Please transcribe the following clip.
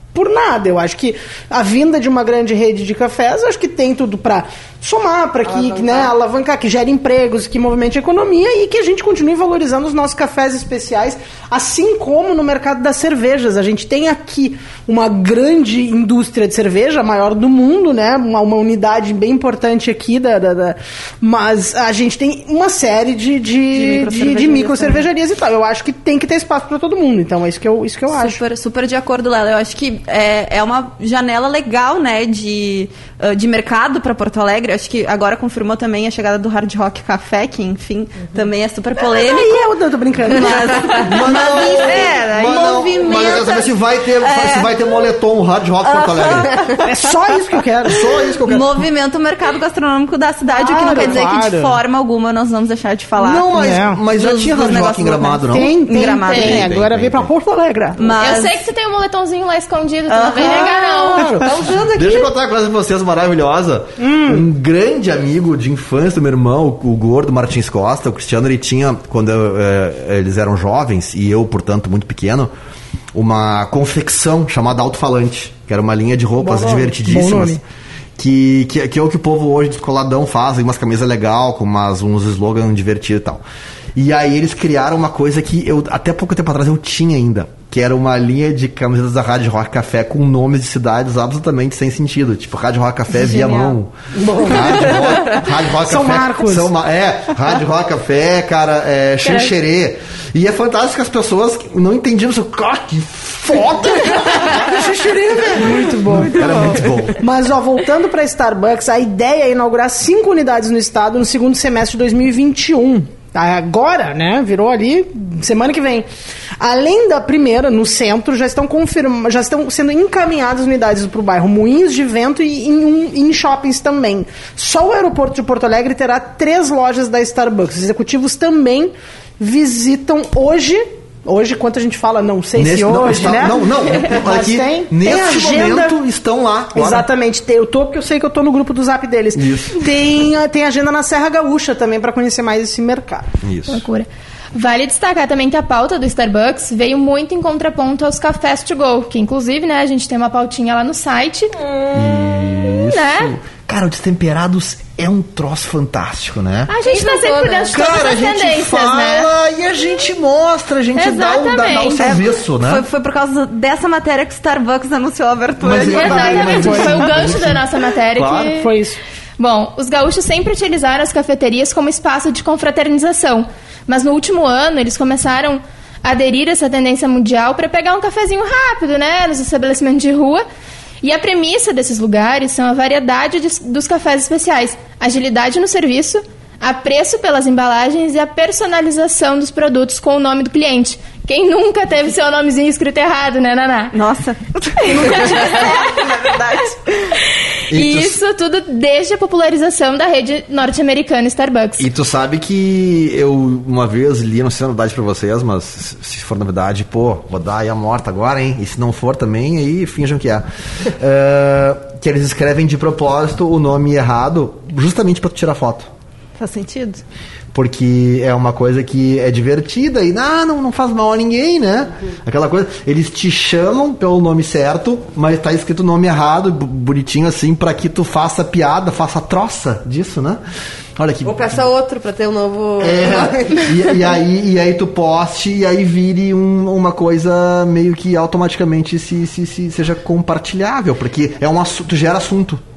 por nada. Eu acho que a vinda de uma grande rede de cafés, acho que tem tudo para somar, para que, que, né, alavancar, que gere empregos, que movimente a economia e que a gente continue valorizando os nossos cafés especiais, assim como no mercado das cervejas. A gente tem aqui uma grande indústria de cerveja, a maior do mundo, né? Uma, uma unidade bem importante aqui da, da- da- mas a gente tem uma série de, de, de, de microcervejarias e tal. Eu acho que tem que ter espaço para todo mundo. Então é isso que eu, isso que eu acho. Super, super de acordo, Lela. Eu acho que é, é uma janela legal, né, de, ah, de mercado para Porto Alegre. Acho que agora confirmou também a chegada do Hard Rock Café, que, enfim, também é super polêmico. Aí eu, eu tô brincando. Mas, mas, é, Mas não, movimenta... mas eu quero saber se vai ter, se vai ter moletom Hard Rock Porto Alegre. É só isso que eu quero. Só isso que eu quero. Movimenta o mercado gastronômico da cidade, o que não Claro, quer dizer que de claro. forma alguma nós vamos deixar de falar. Não, mas, É. mas já Dos- tinha Hard Rock em Gramado, não? Tem, tem, Gramado tem. tem, Agora vem pra. Porto Alegre. Mas... Eu sei que você tem um moletomzinho lá escondido, tu não vem negar, não. Tá usando aqui. Deixa eu contar uma coisa pra vocês maravilhosa. Um grande amigo de infância do meu irmão, o gordo Martins Costa, o Cristiano, ele tinha, quando eu, eh, eles eram jovens, e eu, portanto, muito pequeno, uma confecção chamada Alto-Falante, que era uma linha de roupas Bom. Bom divertidíssimas. nome. Que, que, que é o que o povo hoje descoladão faz, umas camisas legal, com umas, uns slogans divertidos e tal. E aí eles criaram uma coisa que eu até pouco tempo atrás eu tinha ainda, que era uma linha de camisetas da Rádio Rock Café com nomes de cidades absolutamente sem sentido, tipo Rádio Rock Café Viamão. Rádio Rock, Rádio Rock São Café, Marcos. São Ma- é, Rádio Rock Café, cara, é, Xanxerê. E é fantástico que as pessoas não entendiam isso. Cara, que foda! Xanxerê, velho. Muito bom. Era muito bom. Mas, ó, voltando para Starbucks, a ideia é inaugurar cinco unidades no estado no segundo semestre de 2021. Agora, né? Virou ali semana que vem. Além da primeira, no centro, já estão confirma, já estão sendo encaminhadas unidades para o bairro Moinhos de Vento e em, em shoppings também. Só o aeroporto de Porto Alegre terá três lojas da Starbucks. Os executivos também visitam hoje. Hoje, quanto a gente fala, não sei se não, hoje, está- né? não, não, Mas aqui, tem, tem neste agenda. momento estão lá. agora. Exatamente, tem- eu tô porque eu sei que eu tô no grupo do Zap deles. Isso. Tem, a- tem agenda na Serra Gaúcha também para conhecer mais esse mercado. Isso. Loucura. Vale destacar também que a pauta do Starbucks veio muito em contraponto aos cafés to go, que inclusive, né, a gente tem uma pautinha lá no site. Né? Cara, o Destemperados é um troço fantástico, né? A gente tá sempre por dentro de todas Cara, a as gente tendências, fala né? e a gente mostra, a gente dá o, dá, dá o serviço, né? Foi, foi por causa dessa matéria que o Starbucks anunciou a abertura. Mas é- Exatamente, Foi. foi o gancho da nossa matéria Claro. que... Foi isso. Bom, os gaúchos sempre utilizaram as cafeterias como espaço de confraternização, mas no último ano eles começaram a aderir a essa tendência mundial para pegar um cafezinho rápido, né, nos estabelecimentos de rua. E a premissa desses lugares são a variedade de- dos cafés especiais, agilidade no serviço, apreço pelas embalagens e a personalização dos produtos com o nome do cliente. Quem nunca teve seu nomezinho escrito errado, né, Naná? Nossa. Nunca tinha certo, na verdade. E E tu- isso tudo desde a popularização da rede norte-americana Starbucks. E tu sabe que eu uma vez li, não sei se é novidade pra vocês, mas se for novidade, pô, vou dar aí a morta agora, hein? E se não for também, aí finjam que é. Eh, que eles escrevem de propósito o nome errado, justamente pra tu tirar foto. Faz sentido? Porque é uma coisa que é divertida e ah, não, não faz mal a ninguém, né? Aquela coisa. Eles te chamam pelo nome certo, mas tá escrito o nome errado, bonitinho assim, pra que tu faça piada, faça troça disso, né? Olha que. Vou peçar outro pra ter um novo. É, e, e aí, e aí tu poste e aí vire um- uma coisa meio que automaticamente se, se, se- seja compartilhável, porque é um assunto, gera assunto.